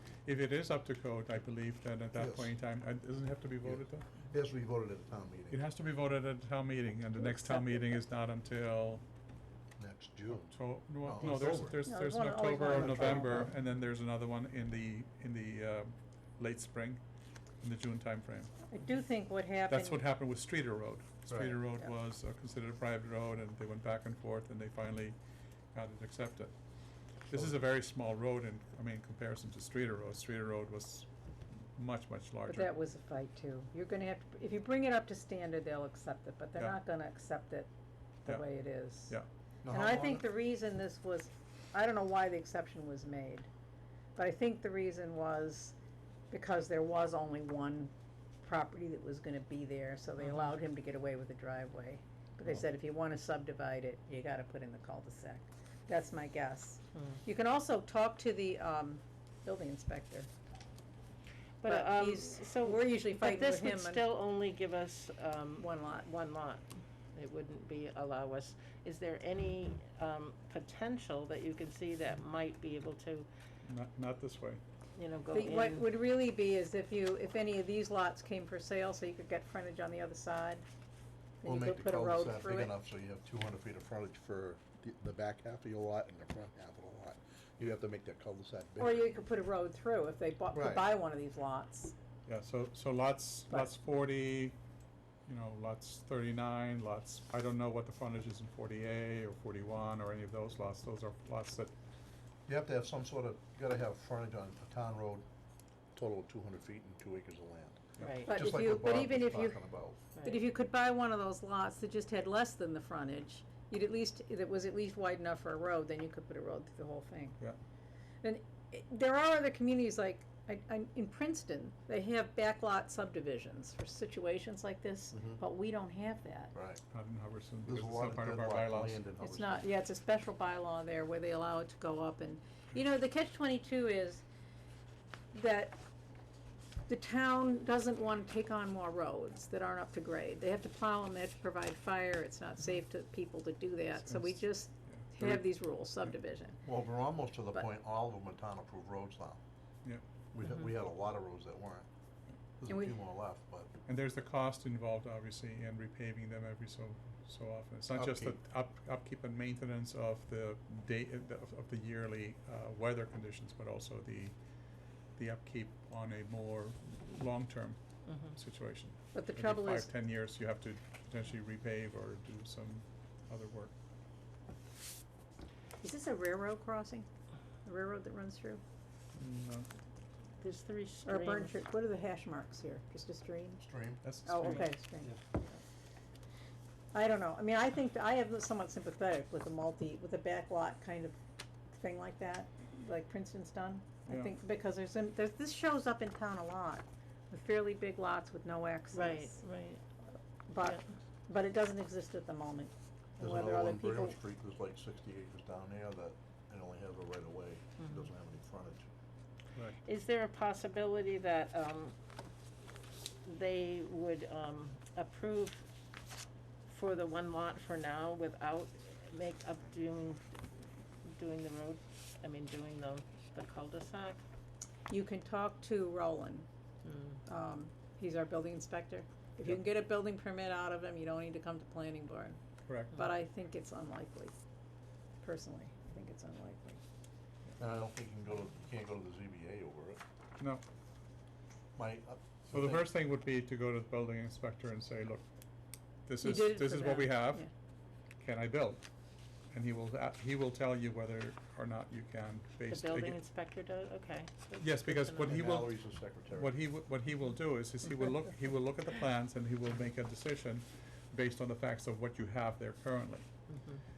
If it is up to code, I believe then at that Yes. point in time, uh, doesn't it have to be Yeah. voted though? It has to be voted at a town It meeting has to be voted at a town meeting, and the next town Accept it. meeting is not until next June. Octo- no, No, no, there's, October. there's, No, there's there's an one- always October one or in November, October. and then there's another one in the, in the, uh, late spring, in the June timeframe. I do think what happened. That's what happened with Streeter Road. Streeter Road Yeah. was uh, considered a private road, and they went back and forth, and they finally got it accepted. This is a very small road in, I mean, in comparison to Streeter Road. Streeter Road was much, much larger. But that was a fight too. You're gonna have to, if you bring it up to standard, they'll accept it, but they're Yeah. not gonna accept it the Yeah. way it is. Yeah. Now, And how I long- think the reason this was, I don't know why the exception was made, but I think the reason was because there was only one property that was gonna be there, so they Uh-huh. Mhm. allowed him to get away with the driveway. But they Oh. said if you wanna subdivide it, you gotta put in the cul-de-sac. That's my guess. You can also talk to the, um, building inspector. But, But um, he's- so, We're usually but fighting with this him would on. still only give us, um, One lot. one lot. It wouldn't be, allow us, is there any, um, potential that you can see that might be able to, Not, not this way. you know, go The- What in? would really be is if you, if any of these lots came for sale, so you could get frontage on the other side, then We'll you make could the put a road cul-de-sac through big it. enough so you have two hundred feet of frontage for the, the back half of your lot and the front half of the lot. You have to make that cul-de-sac bigger. Or you could put a road through if they bought, could Right. buy one of these lots. Yeah, so, so lots, But- lots forty, you know, lots thirty-nine, lots, I don't know what the frontage is in forty A or forty-one or any of those lots. Those are lots that, You have to have some sort of, you gotta have frontage on a town road, total of two hundred feet and two acres of land. Right, But Just if like you- what but Bob even was if you- talking about. But right. if you could buy one of those lots that just had less than the frontage, you'd at least, that was at least wide enough for a road, then you could put a road through the whole thing. Yeah. And i- there are other communities like, I, I, in Princeton, they have backlot subdivisions for situations like this, Mhm. but we don't have that. Right. not in Hubbardston, There's because a it's lot not of part of our deadlocked bylaws. land in It's Hubbardston. not, yeah, it's a special bylaw there where they allow it to go up and, you know, the catch twenty-two is that the town doesn't wanna take on more roads that aren't up to grade. They have to plow them, they have to provide fire, it's not safe to people to do that, so we just Yeah. have these rules, subdivision. Well, we're almost to the But- Mm-hmm. point, all of them are town-approved roads now. Yeah. We had, we had a lot of roads that weren't. And There's we- a few more left, but. And there's the cost involved, obviously, in repaving them every so, so often. It's not just the up, upkeep and maintenance of the day, uh, the- of of the yearly, uh, weather conditions, but also the, the upkeep on a more long-term Mhm. situation. Hmm. But the Every trouble is, Five, ten years, you have to potentially repave or do some other work. is this a railroad crossing? A railroad that runs through? No, There's three Or a burn streams. church, what are the hash marks here? Just a stream? Stream. that's the Oh, stream. okay, strange. I don't know, I mean, I think, th- I am somewhat sympathetic with the multi, with the backlot kind of thing like that, like Princeton's done. I Yeah. think, because there's, some- there's, this shows up in town a lot, with fairly big lots with no access. Right, right. But, but it doesn't exist at the moment. And There's whether another other one, Braille people, Street, there's like sixty acres down there that it only has a right of way, it Mhm. Mm-hmm. doesn't have any frontage. Right. Is there a possibility that, um, they would, um, approve for the one lot for now without make up doing, doing the road, I mean, doing the, the cul-de-sac? Hmm. you can talk to Roland, um, he's our building inspector. If you Yep. can get a building permit out of him, you don't need to come to planning board, Correct. but I think it's unlikely, personally, I think it's unlikely. And I don't think you can go to, you can't go to the ZBA over it. Hmm. No. My, uh, So the thing- first thing would be to go to the building inspector and say, look, this You is, did it this for is what them, we have, yeah. can I build? And he will, a- he will tell you whether or not you can The based. building aga- inspector does, okay. that's Yes, good because to what know. he And will- Mallory's the secretary. What he, wo- what he will do is, is he will look, he will look at the plans and he will make a decision based on the facts of what you have there currently. Mhm.